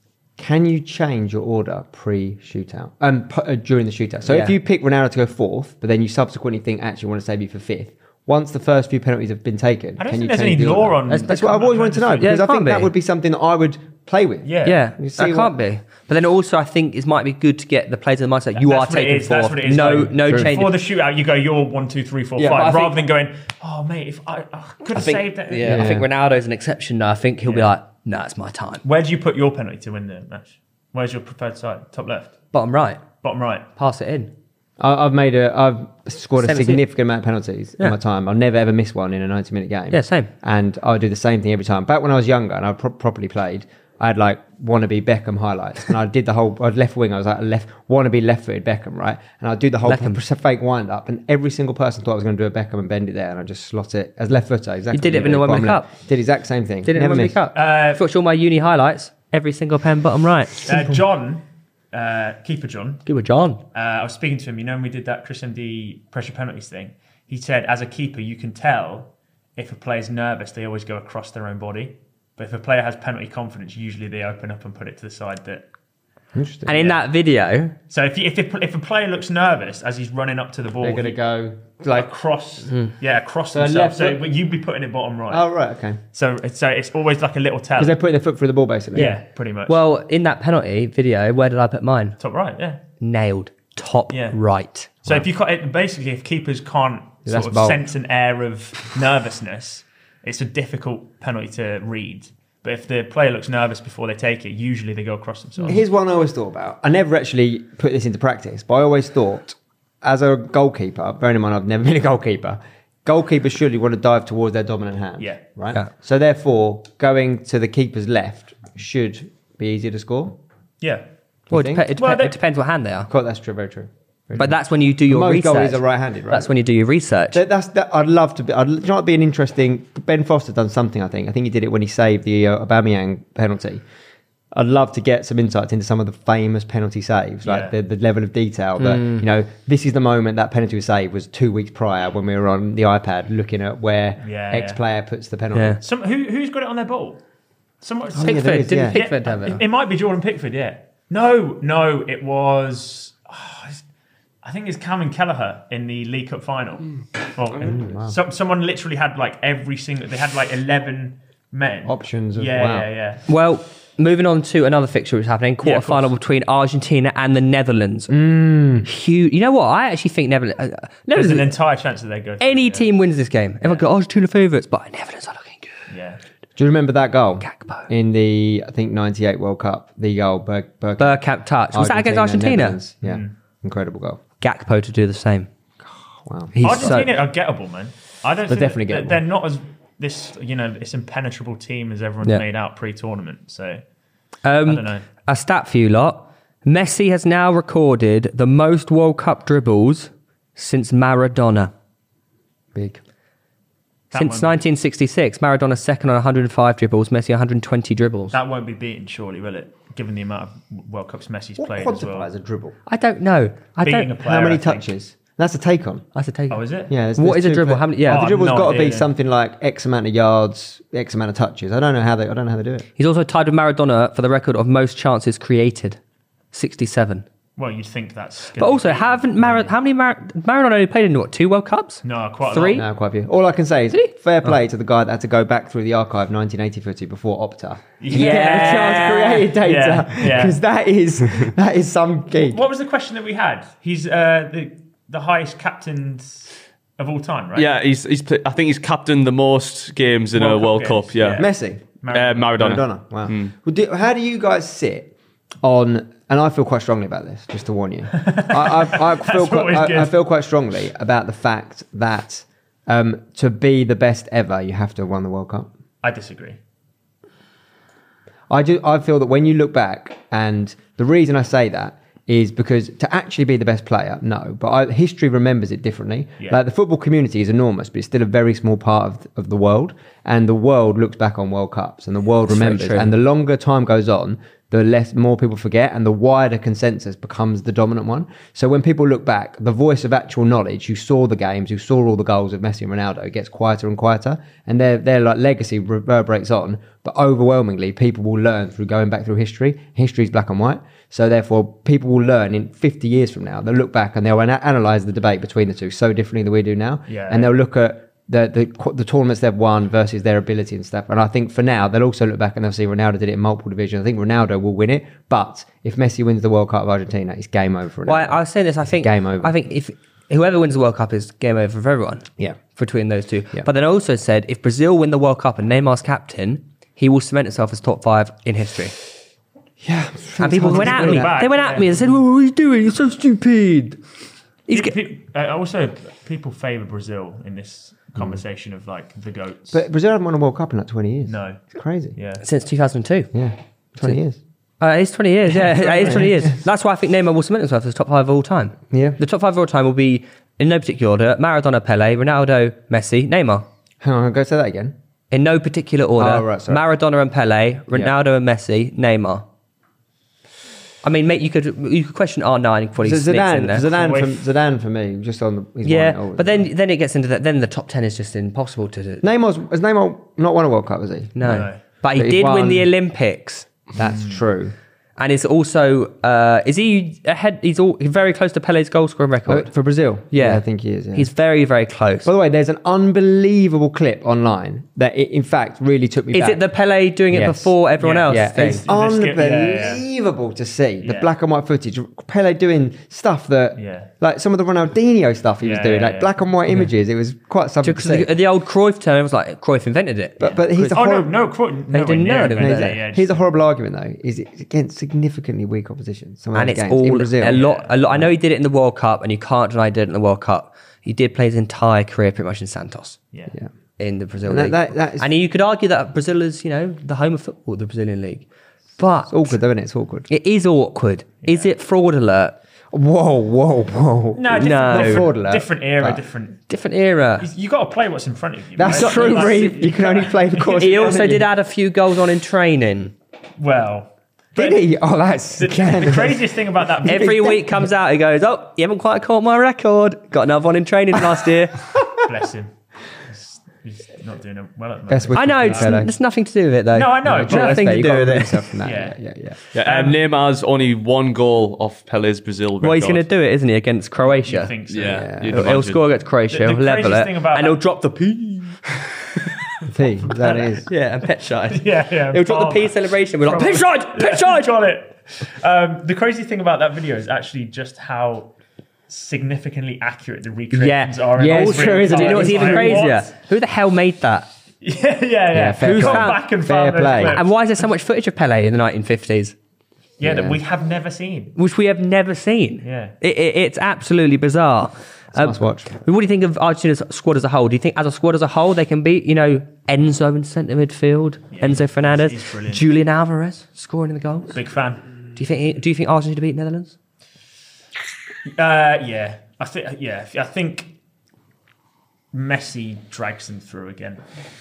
Can you change your order pre shootout and um, pu- uh, during the shootout? So if Yeah. you pick Ronaldo to go fourth, but then you subsequently think actually I want to save you for fifth. Once the first few penalties have been taken, I don't can think you there's change any the law order? on. That's- That's what I've always wanted to know Yeah, it because I think can't that be. would be something that I would play with. Yeah. Yeah, You see that what- can't be. But then also, I think it might be good to get the players in the mindset you That's are what it taking is, that's fourth. what it is, No, though. no True. change. Before the shootout, you go you're one, two, three, four, five, Yeah, but I rather think- than going, oh mate, if I, oh, could have I think- saved that. yeah, I think Yeah. Ronaldo's an exception. Now I think he'll be Yeah. like, no, it's my time. Where do you put your penalty to win the match? Where's your preferred side? Top left, Bottom right, bottom right. pass it in. I, I've made a, I've scored a Seventy- significant amount of penalties Yeah. in my time. I'll never ever miss one in a ninety-minute game. Yeah, same. And I would do the same thing every time. Back when I was younger and I pro- properly played, I had like wannabe Beckham highlights, and I did the whole. I was left wing. I was like left wannabe left footed Beckham, right? And I do the whole Beckham. p- fake wind up, and every single person thought I was going to do a Beckham and bend it there, and I just slot it as left footer. Exactly. did it in Bottom the Wembley left. Cup. Did exact same thing. Did it Never when we missed. cut? Uh, Watch all my uni highlights. Every single pen bottom right. Uh, John, uh, keeper John, Good with John. uh, I was speaking to him. You know, when we did that Chris MD pressure penalties thing, he said, as a keeper, you can tell if a player's nervous, they always go across their own body. But if a player has penalty confidence, usually they open up and put it to the side that. Interesting. And in that video, So if you, if, it, if a player looks nervous as he's running up to the ball, They're going to he- go like. across, yeah, across So themselves. left So foot- you'd be putting it bottom right. Oh right, okay. So it's- so it's always like a little tell. Because they're putting their foot through the ball basically. yeah, pretty much. well, in that penalty video, where did I put mine? top right, yeah. Nailed. Top Yeah. right. So if you ca- it- basically if keepers can't Yeah, sort that's of bold. sense an air of nervousness, it's a difficult penalty to read. But if the player looks nervous before they take it, usually they go across themselves. Here's one I always thought about. I never actually put this into practice, but I always thought, as a goalkeeper, bearing in mind I've never been a goalkeeper, goalkeepers surely want to dive towards their dominant hand. Yeah. Right? Yeah. So therefore, going to the keeper's left should be easier to score. Yeah. Well, it, think? depe- it, depe- Well, they- it depends what hand they are. Of course, that's true, very true. Very But true. that's when you do your Most research. goalies are right-handed, right? That's when you do your research. That, that's that. I'd love to be. I'd, do you know, it'd be an interesting. Ben Foster done something. I think. I think he did it when he saved the uh, Aubameyang penalty. I'd love to get some insights into some of the famous penalty saves, like Yeah. the, the level of detail that Mm. you know. This is the moment that penalty was saved was two weeks prior when we were on the iPad looking at where Yeah, X yeah. player puts the penalty. Yeah. Some who who's got it on their ball? Someone. yeah, there Pickford. is, Didn't yeah. Oh, Pickford have it? It might be Jordan Pickford, yeah. No, no, it was. oh, it's- I think it's Cameron Kelleher in the League Cup final. Hmm. Well, Oh, some- someone literally had like every single. They had like eleven men. Options of- yeah, wow. yeah, yeah. Well, moving on to another fixture which is happening, Yeah, quarter of final course. between Argentina and the Netherlands. Huge. You know what? I actually think Netherlands. Uh, There's an Netherlands entire chance that they go. through, any yeah. team wins this game. Everyone go Argentina favourites, but Netherlands are looking good. Yeah. Do you remember that goal Gakpo. in the I think '98 World Cup? The goal, Ber- Ber- Burkamp touch. Was that against Argentina? Netherlands. Yeah, Mm. incredible goal. Gakpo to do the same. Wow. He's Argentina so. are gettable, man. I don't. They're think definitely that- gettable. They're not as this. You know, this impenetrable team as everyone's Yeah. made out pre-tournament. So Um, I don't know. A stat for you lot. Messi has now recorded the most World Cup dribbles since Maradona. Big. That since won't- 1966, Maradona's second on 105 dribbles, Messi 120 dribbles. That won't be beaten, surely, will it? Given the amount of World Cups Messi's What played as quantifies well. a dribble? I don't know. I Beating a don't. player, How many I think. touches? That's a take on. That's a take. Oh, is it? Yeah. there's- What is there's a two dribble? pla- How many? Yeah. Oh, the dribble's no got to be idea. something like X amount of yards, X amount of touches. I don't know how they. I don't know how they do it. He's also tied with Maradona for the record of most chances created, 67. Well, you'd think that's. But also, haven't Mar- how many Mar- Maradona only played in what two World Cups? No, quite a lot. three. No, quite a few. All I can say is Did he? fair play to the guy that had to go back through the archive 1980 footy before Opta. Yeah. Get the chance created data Yeah, yeah. because that is that is some geek. What was the question that we had? He's uh, the the highest captain of all time, right? Yeah, he's, he's pl- I think he's captained the most games in World a World Cup Cup. games, yeah, Messi, Maradona. Uh, Maradona. Maradona. Wow. Hmm. Well, do, how do you guys sit on? And I feel quite strongly about this. Just to warn you, I, I, I feel That's quite, always good. I, I feel quite strongly about the fact that um, to be the best ever, you have to have won the World Cup. I disagree. I do. I feel that when you look back, and the reason I say that is because to actually be the best player, no. But I, history remembers it differently. Yeah. Like Uh, the football community is enormous, but it's still a very small part of, of the world. And the world looks back on World Cups, and the world very remembers. true. And the longer time goes on, the less more people forget, and the wider consensus becomes the dominant one. So when people look back, the voice of actual knowledge, who saw the games, who saw all the goals of Messi and Ronaldo, gets quieter and quieter, and their their like legacy reverberates on. But overwhelmingly, people will learn through going back through history. History is black and white, so therefore, people will learn in 50 years from now. They'll look back and they'll ana- analyze the debate between the two so differently than we do now, Yeah. and they'll look at the, the qu- the tournaments they've won versus their ability and stuff. And I think for now they'll also look back and they'll see Ronaldo did it in multiple divisions. I think Ronaldo will win it, but if Messi wins the World Cup of Argentina, it's game over. For Well, I, Ronaldo. I was saying this. I think Game over. I think if whoever wins the World Cup is game over for everyone. Yeah. Between those two. Yeah. But then I also said if Brazil win the World Cup and Neymar's captain, he will cement himself as top five in history. yeah, And people went at me. back, they went at yeah. me and said, "What are you doing? You're so stupid." He's Pe- get- pe- uh, also, people favour Brazil in this conversation of like the goats. But Brazil haven't won a World Cup in like 20 years. no, it's crazy. yeah, since 2002. Yeah. Twenty years. Uh, it's 20 years, yeah. it's 20 years. That's why I think Neymar, Wilson, Middlesworth is top five of all time. Yeah. The top five of all time will be, in no particular order, Maradona, Pele, Ronaldo, Messi, Neymar. Hang on, go say that again. In no particular order, Oh, right, sorry. Maradona and Pele, Ronaldo and Messi, Neymar. I mean, mate, you could you could question R nine So quality sneaks in Zidane, there. Zidane, Wait. for, Zidane for me, just on. He's Oh, won it yeah, all. but then then it gets into that. Then the top ten is just impossible to do. Neymar's has Neymar not won a World Cup, has he? Hmm. No, No. but he But he did win won. the Olympics, That's true. and is also uh, is he ahead? He's all he's very close to Pele's goal scoring Oh, record. for Brazil, yeah. I think he is. Yeah. He's very very close. By the way, there's an unbelievable clip online that, it, in fact, really took me is back. it the Pele doing it Yes. before everyone Yeah, else? yeah, thing? it's Yeah, yeah, yeah. unbelievable to see the Yeah. black and white footage. Pele doing stuff that, Yeah. like some of the Ronaldinho stuff he was Yeah, doing, yeah, like yeah. black and white images. It was quite something to Because see. the, the old Cruyff term was like Cruyff invented it. But but he's a Oh no, horrible. no, Croy- no, didn't yeah, know it, yeah, didn't yeah, they? yeah, here's a horrible argument though. Is it's against significantly weak opposition. Some of and those it's games in all Brazil. a lot. A lot. I know he did it in the World Cup, and you can't deny he did it in the World Cup. He did play his entire career pretty much in Santos yeah. Yeah. in the Brazil And that- league, that- that is- and you could argue that Brazil is, you know, the home of football, the Brazilian league. But It's awkward though, isn't it? It's awkward. it is awkward. Is it fraud alert? Whoa, whoa, whoa. No, different, No. different, Fraud alert. different era, But- different. Different era. You got to play what's in front of you. That's right? true, Like, Reeve. You can only play the course. He also did add a few goals on in training. Well, Did he? Oh, that's The, the scandalous. craziest thing about that video, Every week comes out, he goes, "Oh, you haven't quite caught my record. Got another one in training last year." bless him, he's, he's not doing well at the Best moment. I know Wikipedia it's, fellow. it's nothing to do with it though. No, I know. but Nothing That's fair, to you do can't with remove it. yourself from that. Yeah. Yeah, yeah, yeah. Yeah, um, Neymar's only one goal off Pele's Brazil record. Well, he's going to do it, isn't he, against Croatia? I think so. Yeah, Yeah. you'd He'll, he'll imagine. score against Croatia, The- the he'll level craziest it, thing about and that- he'll drop the P. P, that is. Yeah, and pet side. Yeah, yeah. He'll drop Oh, the P celebration. We're like, Probably. pet side, pet I side. got it. Um, the crazy thing about that video is actually just how significantly accurate the recreations Yeah. are. in Yeah, all it's three true, of the isn't it? Do you know what's colours. even Like, crazier? what? Who the hell made that? Yeah, yeah, yeah. fair Who's play. gone back and Fair found those play. clips? And why is there so much footage of Pele in the 1950s, Yeah, that Yeah. we have never seen. which we have never seen? Yeah. It, it, it's absolutely bizarre. Um, must watch. What do you think of Argentina's squad as a whole? Do you think, as a squad as a whole, they can beat, you know, Enzo in centre midfield, Enzo Fernandez, he's brilliant. Julian Alvarez scoring the goals? Big fan. Do you think? Do you think Argentina beat Netherlands? Uh, yeah, I think. Yeah, I think Messi drags them through again.